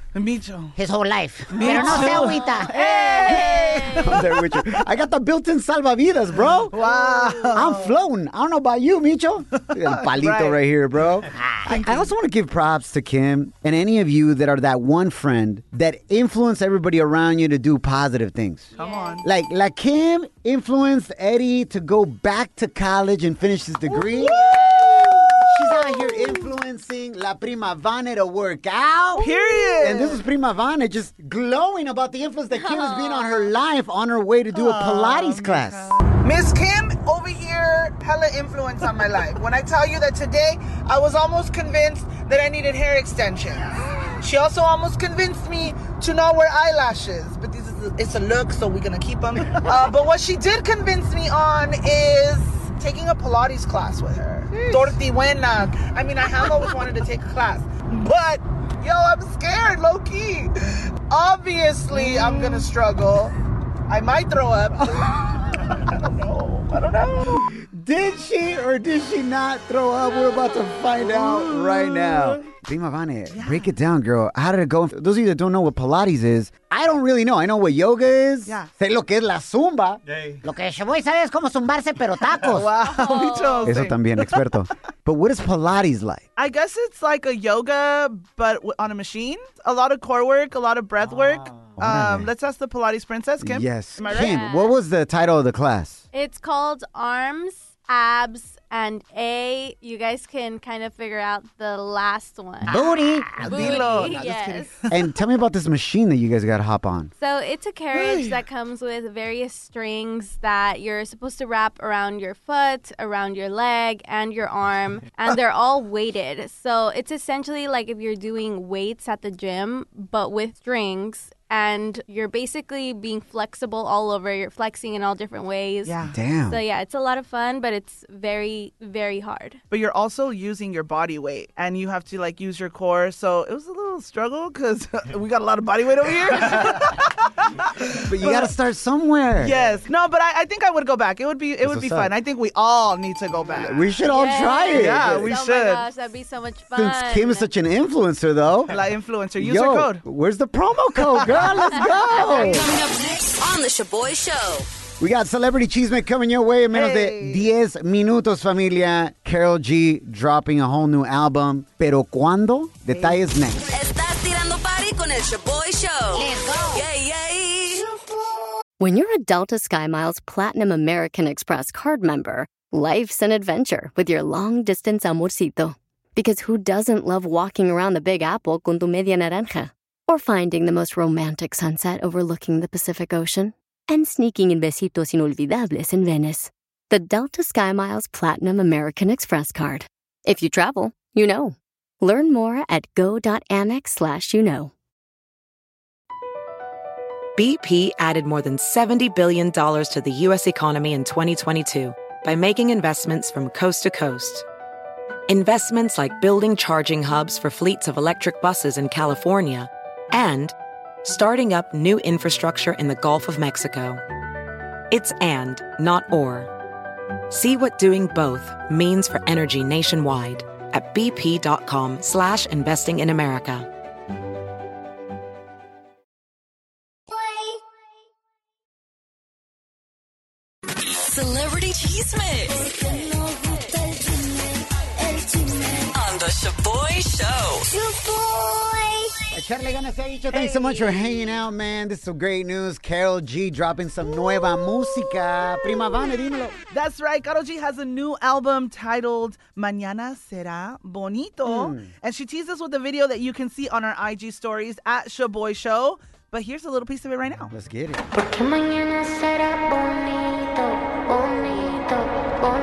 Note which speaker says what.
Speaker 1: Micho.
Speaker 2: his whole life. Pero no se
Speaker 1: too.
Speaker 2: agüita.
Speaker 3: I'm there with you. I got the built-in salvavidas, bro.
Speaker 1: Wow.
Speaker 3: I'm floating. I don't know about you, Micho. Palito right,
Speaker 1: Right.
Speaker 3: here, bro. I, I also want to give props to Kim and any of you that are that one friend that influence everybody around you to do positive things.
Speaker 1: Come on.
Speaker 3: Like, like Kim influenced Eddie to go back to college and finish his degree. She's out here influencing La Prima Vane to work out.
Speaker 1: Period.
Speaker 3: And this is Prima Vane just glowing about the influence that Kim has been on her life on her way to do a Pilates class.
Speaker 1: Miss Kim over here hella influence on my life. When I tell you that today I was almost convinced that I needed hair extensions. She also almost convinced me to not wear eyelashes, but this is a, it's a look, so we're gonna keep them. Uh, but what she did convince me on is taking a Pilates class with her. Torti buena. I mean, I have always wanted to take a class, but yo, I'm scared, low key. Obviously, I'm gonna struggle. I might throw up. I don't know. I don't know.
Speaker 3: Did she or did she not throw up? We're about to find out right now. Prima Vane, break it down, girl. How did it go? Those of you that don't know what Pilates is, I don't really know. I know what yoga is.
Speaker 1: Yeah.
Speaker 3: Sé lo que es la zumba.
Speaker 2: Lo que Shoboy sabe es cómo zumbarse, pero tacos.
Speaker 1: Wow, bicho.
Speaker 3: Eso también, experto. but what is Pilates like?
Speaker 1: I guess it's like a yoga, but on a machine. A lot of core work, a lot of breath work. Um, let's ask the Pilates princess, Kim.
Speaker 3: Yes.
Speaker 1: Am I right?
Speaker 3: Kim, what was the title of the class?
Speaker 4: It's called arms, abs, and A. You guys can kind of figure out the last one.
Speaker 2: Ah,
Speaker 4: Booty.
Speaker 1: Ah, Booty, No,
Speaker 4: yes.
Speaker 3: and tell me about this machine that you guys got to hop on.
Speaker 4: So it's a carriage that comes with various strings that you're supposed to wrap around your foot, around your leg, and your arm, and they're all weighted. So it's essentially like if you're doing weights at the gym, but with strings. And you're basically being flexible all over. You're flexing in all different ways.
Speaker 1: Yeah.
Speaker 3: Damn.
Speaker 4: So yeah, it's a lot of fun, but it's very, very hard.
Speaker 1: But you're also using your body weight, and you have to like use your core. So it was a little struggle because we got a lot of body weight over here.
Speaker 3: but you got to start somewhere.
Speaker 1: yes. No, but I, I think I would go back. It would be it would
Speaker 3: what's
Speaker 1: be fun.
Speaker 3: up.
Speaker 1: I think we all need to go back.
Speaker 3: We should all try it.
Speaker 1: Yeah, oh we
Speaker 4: oh
Speaker 1: should.
Speaker 4: my gosh, that'd be so much fun.
Speaker 3: Since Kim is such an influencer, though.
Speaker 1: La influencer. Use
Speaker 3: Yo,
Speaker 1: her code.
Speaker 3: where's the promo code, girl? Let's go.
Speaker 5: Coming up next on the Shoboy Show.
Speaker 3: We got Celebrity Cheesemate coming your way in menos
Speaker 1: Hey.
Speaker 3: de 10 minutos, familia. Karol G dropping a whole new album. Pero cuando? Detalles next.
Speaker 5: Estás tirando party con el Shoboy Show.
Speaker 2: Let's go.
Speaker 5: Yay, yay.
Speaker 6: When you're a Delta SkyMiles Platinum American Express card member, life's an adventure with your long distance amorcito. Because who doesn't love walking around the Big Apple con tu media naranja? Or finding the most romantic sunset overlooking the Pacific Ocean? And sneaking in besitos inolvidables in Venice. The Delta SkyMiles Platinum American Express card. If you travel, you know. Learn more at go.amex slash you know.
Speaker 7: BP added more than $70 billion to the U.S. economy in 2022 by making investments from coast to coast. Investments like building charging hubs for fleets of electric buses in California and starting up new infrastructure in the Gulf of Mexico. It's and, not or. See what doing both means for energy nationwide at bp.com slash investing in America.
Speaker 3: Echarle ganas se. Thanks so much for hanging out, man. This is some great news. Karol G dropping some nueva música. Prima Vane, dímelo.
Speaker 1: That's right. Karol G has a new album titled Mañana Será Bonito. Hmm. And she teases us with a video that you can see on our IG stories at Shoboy Show. But here's a little piece of it right now.
Speaker 3: Let's get it.